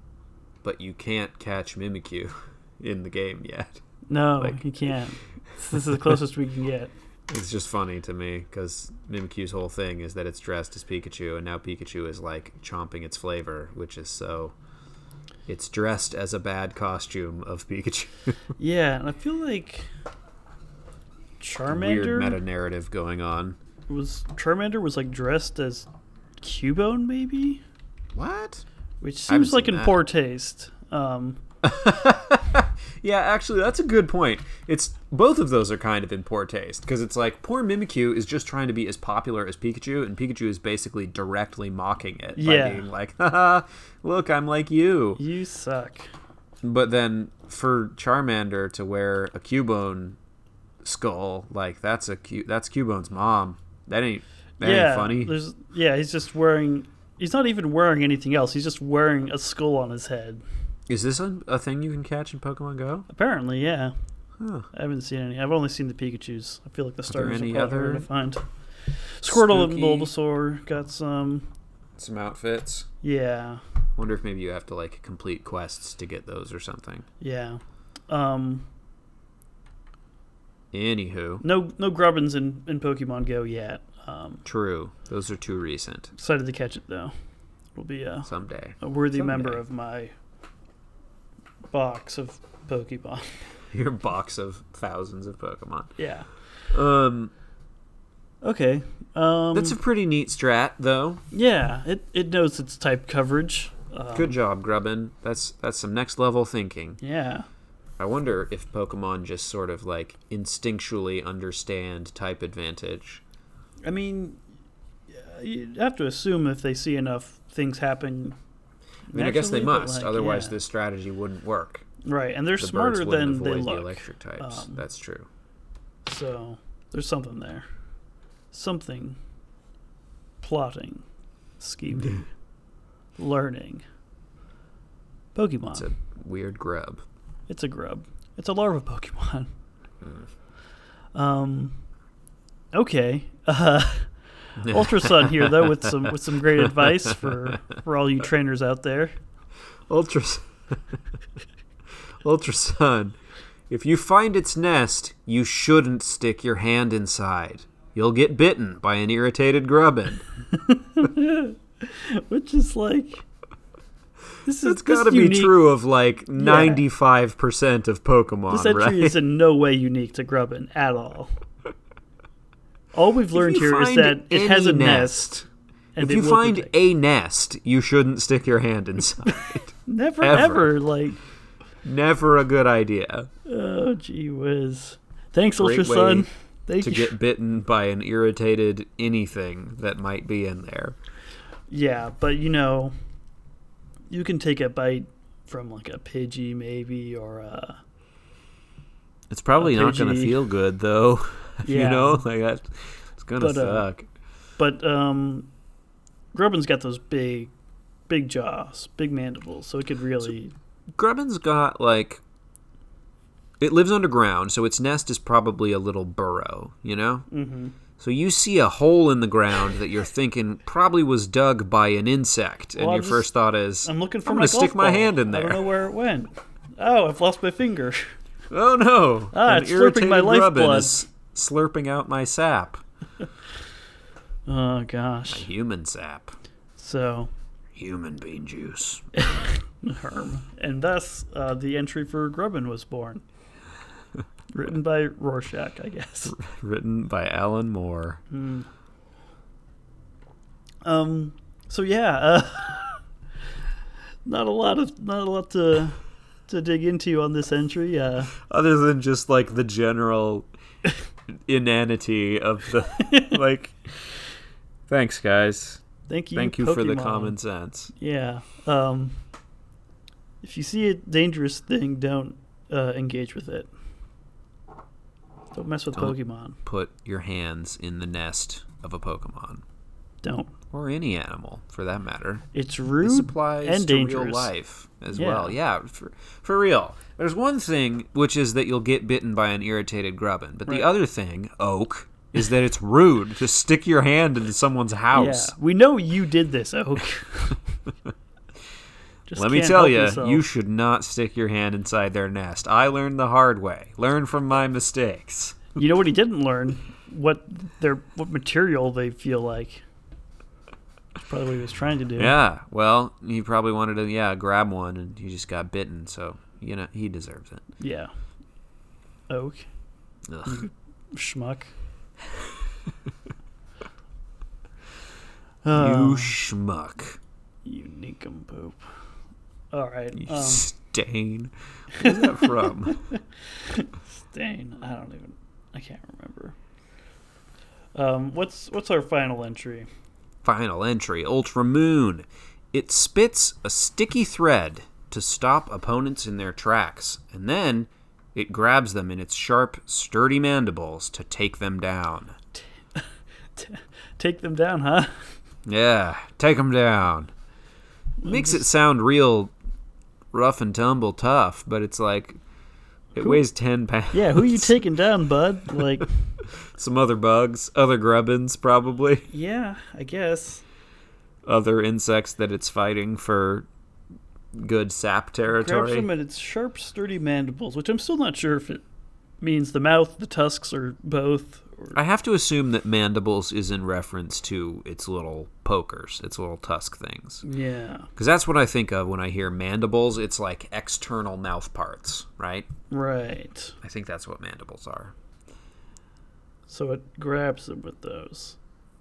but you can't catch Mimikyu in the game yet. No, like- you can't. this is the closest we can get. It's just funny to me because Mimikyu's whole thing is that it's dressed as Pikachu, and now Pikachu is like chomping its flavor, which is so. It's dressed as a bad costume of Pikachu. Yeah, and I feel like Charmander Weird meta narrative going on. was Charmander was like dressed as Cubone, maybe. What? which I haven't seems like seen in that. poor taste. Um, Yeah, actually, that's a good point. It's both of those are kind of in poor taste because it's like poor Mimikyu is just trying to be as popular as Pikachu, and Pikachu is basically directly mocking it Yeah. by being like, "Haha, look, I'm like you." you suck. But then for Charmander to wear a Cubone skull, like that's a Cu- that's Cubone's mom. That ain't that yeah, ain't funny. There's yeah, he's just wearing. He's not even wearing anything else. He's just wearing a skull on his head. Is this a, a thing you can catch in Pokemon Go? Apparently, yeah. Huh. I haven't seen any. I've only seen the Pikachu's. I feel like the starters are any probably harder other to find. Squirtle spooky- and Bulbasaur got some. Some outfits. Yeah, Wonder if maybe you have to like complete quests to get those or something. yeah. Um, Anywho, no, no Grubbins in in Pokemon Go yet. Um, true. Those are too recent. excited to catch it though. It'll be uh, Someday. a worthy member Someday. of my box of Pokemon. Your box of thousands of Pokemon. yeah. Um, Okay. Um, that's a pretty neat strat, though. yeah. It it knows its type coverage. Um, Good job, Grubbin. That's that's some next level thinking. Yeah. I wonder if Pokemon just sort of like instinctually understand type advantage. I mean, uh, you have to assume if they see enough things happen. I mean, I guess they naturally, but, must. like, Otherwise, yeah. this strategy wouldn't work. right, and they're The smarter birds wouldn't than they avoid the look. electric types. Um, that's true. So there's something there. Something. Plotting, scheming, learning. Pokemon. It's a weird grub. It's a grub. It's a larva Pokemon. Um. Okay. Uh, Ultra Sun here though with some with some great advice for for all you trainers out there. Ultra Ultra Sun. If you find its nest, you shouldn't stick your hand inside. You'll get bitten by an irritated grubbin. Which is like this is It's got to this be unique- true of like ninety-five percent of Pokemon, This entry right? is in no way unique to Grubbin at all. All we've learned If you here is find that it has a any nest, and If it you will find protect- a nest, you shouldn't stick your hand inside. never ever. ever like Never a good idea oh gee whiz. Thanks, Great Ultra Sun. way Thank to you. get bitten by an irritated anything that might be in there. Yeah, but you know, you can take a bite from like a Pidgey maybe or uh, a It's probably not going to Pidgey. feel good though. you Yeah. know, like that. It's going to But, uh, suck. But um, Grubbin's got those big, big jaws, big mandibles, so it could really. Grubbin's got like it lives underground, so its nest is probably a little burrow, you know? hmm So you see a hole in the ground that you're thinking probably was dug by an insect, and Well, I'm your just- first thought is, I'm looking for I'm my gonna stick golf my ball. hand in I there. don't know where it went. Oh, I've lost my finger. "Oh no! Ah, an it's slurping my irritated grubbin lifeblood." is slurping out my sap, Oh gosh. human sap, So, human bean juice." herm, and thus uh, the entry for Grubbin was born. Written by Rorschach, I guess. Written by Alan Moore. Um. So yeah, uh, not a lot of not a lot to to dig into on this entry. Uh, other than just like the general inanity of the like thanks guys thank you. thank you for the Pokemon. common sense Yeah. Um, if you see a dangerous thing, don't uh, engage with it. Don't mess with Don't. Pokemon. put your hands in the nest of a pokemon Don't. or any animal for that matter It's this rude applies and to dangerous. real life as Yeah. well yeah for, for real there's one thing which is that you'll get bitten by an irritated grubbin but Right. the other thing oak is that it's rude to stick your hand into someone's Yeah, house we know you did this, Oak. Just Let me can't tell help you, yourself. you should not stick your hand inside their nest. I learned the hard way. Learn from my mistakes. You know what he didn't learn? What their what material they feel like. That's probably what he was trying to do. Yeah. Well, he probably wanted to, yeah, grab one, and he just got bitten. So you know he deserves it. Yeah. Oak. Mm-hmm. Ugh. Schmuck. you Uh, schmuck. you nincompoop. All right. You Um, stain. Where's that from? Dane, I don't even. I can't remember. Um, what's what's our final entry? Final entry: Ultra Moon. It spits a sticky thread to stop opponents in their tracks, and then it grabs them in its sharp, sturdy mandibles to take them down. Take them down, huh? Yeah, take them down. Makes it sound real rough and tumble tough, but it's like it weighs ten pounds. Yeah, who you taking down, bud? Like, Some other bugs, other grubbins, probably yeah, I guess. other insects that it's fighting for good sap Grabs them territory. at its sharp, sturdy mandibles, which I'm still not sure if it means the mouth, the tusks, or both. Or, I have to assume that mandibles is in reference to its little pokers, its little tusk things, yeah, because that's what I think of when I hear mandibles. It's like external mouth parts, right? right. I think that's what mandibles are. So it grabs them with those,